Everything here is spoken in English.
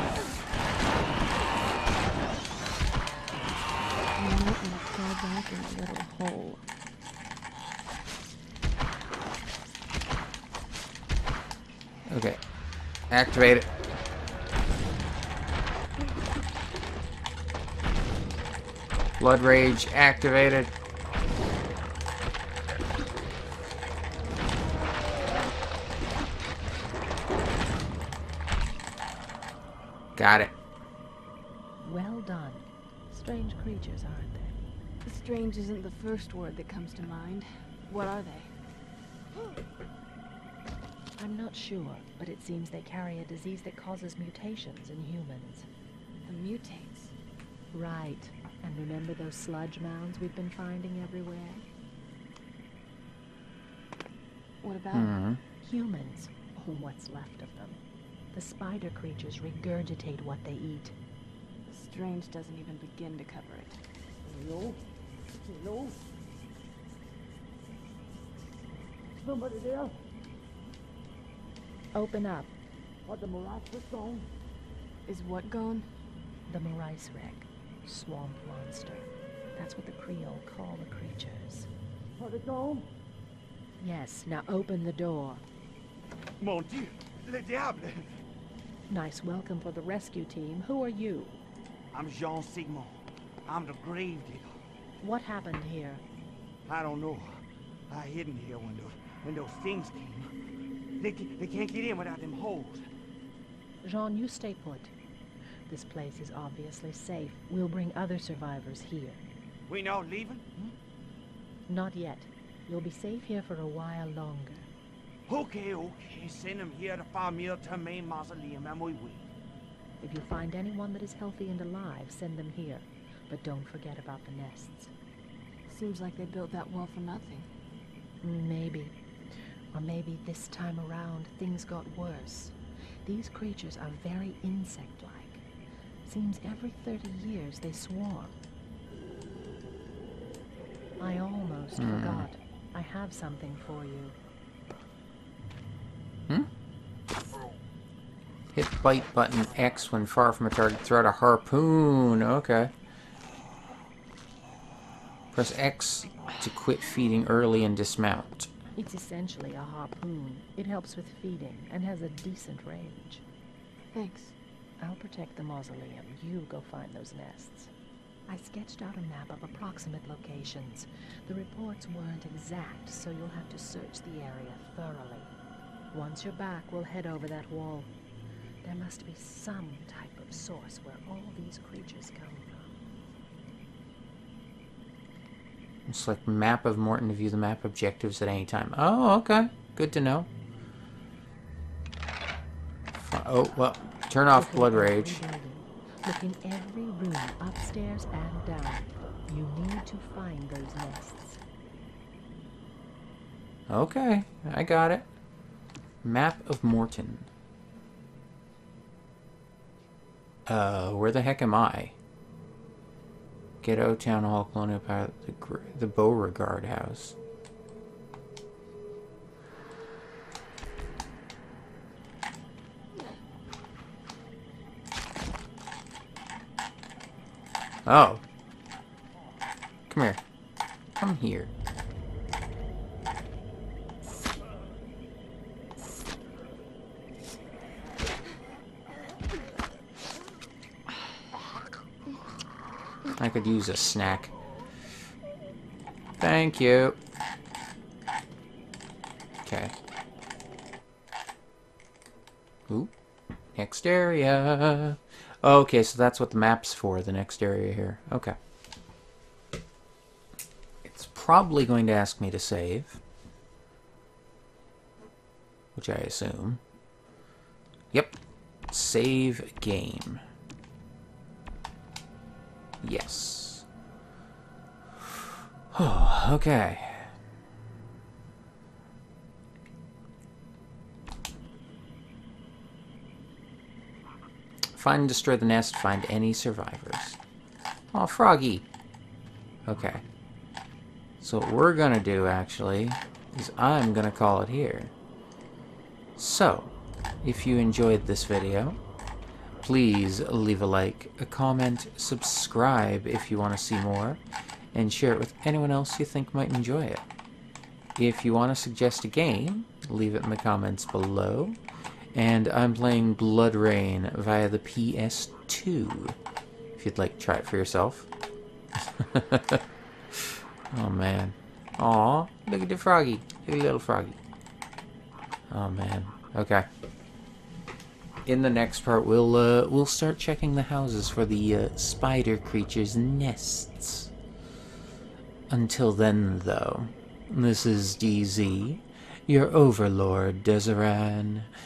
Fall back in a little hole. Okay. Activate it. Blood Rage activated. Got it. Well done. Strange creatures, aren't they? Strange isn't the first word that comes to mind. What are they? I'm not sure, but it seems they carry a disease that causes mutations in humans. The mutates. Right. And remember those sludge mounds we've been finding everywhere? What about Hmm. Humans, or what's left of them. The spider creatures regurgitate what they eat. Strange doesn't even begin to cover it. Hello? Hello? Somebody there? Open up. Are the morass gone? Is what gone? The Marais wreck. Swamp monster. That's what the Creole call the creatures. Are they gone? Yes, now open the door. Mon Dieu! Le diable! Nice welcome for the rescue team. Who are you? I'm Jean Sigmund. I'm the grave digger. What happened here? I don't know. I hid in here when, the, when those things came. They, they can't get in without them holes. Jean, you stay put. This place is obviously safe. We'll bring other survivors here. We not leaving? Not yet. You'll be safe here for a while longer. Okay, okay. Send them here to Famille Termain Mausoleum and we wait. If you find anyone that is healthy and alive, send them here. But don't forget about the nests. Seems like they built that wall for nothing. Maybe. Or maybe this time around things got worse. These creatures are very insect-like. Seems every 30 years they swarm. I almost hmm. forgot. I have something for you. Hit bite button X when far from a target. Throw out a harpoon. Okay. Press X to quit feeding early and dismount. It's essentially a harpoon. It helps with feeding and has a decent range. Thanks. I'll protect the mausoleum. You go find those nests. I sketched out a map of approximate locations. The reports weren't exact, so you'll have to search the area thoroughly. Once you're back, we'll head over that wall. There must be some type of source where all these creatures come from. Select map of Morton to view the map objectives at any time. Oh, okay. Good to know. Oh, well, turn off Look in Blood Rage. Look in every room, upstairs and down. You need to find those nests. Okay, I got it. Map of Morton. Uh, where the heck am I? Ghetto, Town Hall, Colonial Pilot, the, the Beauregard House. Oh. Come here. Come here. I could use a snack. Thank you. Okay. Ooh. Next area. Okay, so that's what the map's for, the next area here. Okay. It's probably going to ask me to save. Which I assume. Yep. Save game. Yes. Oh, okay. Find and destroy the nest. Find any survivors. Oh, Froggy. Okay. So what we're gonna do, actually, is I'm gonna call it here. So, if you enjoyed this video, please leave a like, a comment, subscribe if you want to see more, and share it with anyone else you think might enjoy it. If you want to suggest a game, leave it in the comments below. And I'm playing BloodRayne via the PS2, if you'd like to try it for yourself. oh man. Aw, look at the froggy. Look at the little froggy. Oh man. Okay in the next part, we'll uh, we'll start checking the houses for the uh, spider creatures' nests. Until then, though, this is DZ, your overlord, Dzaran.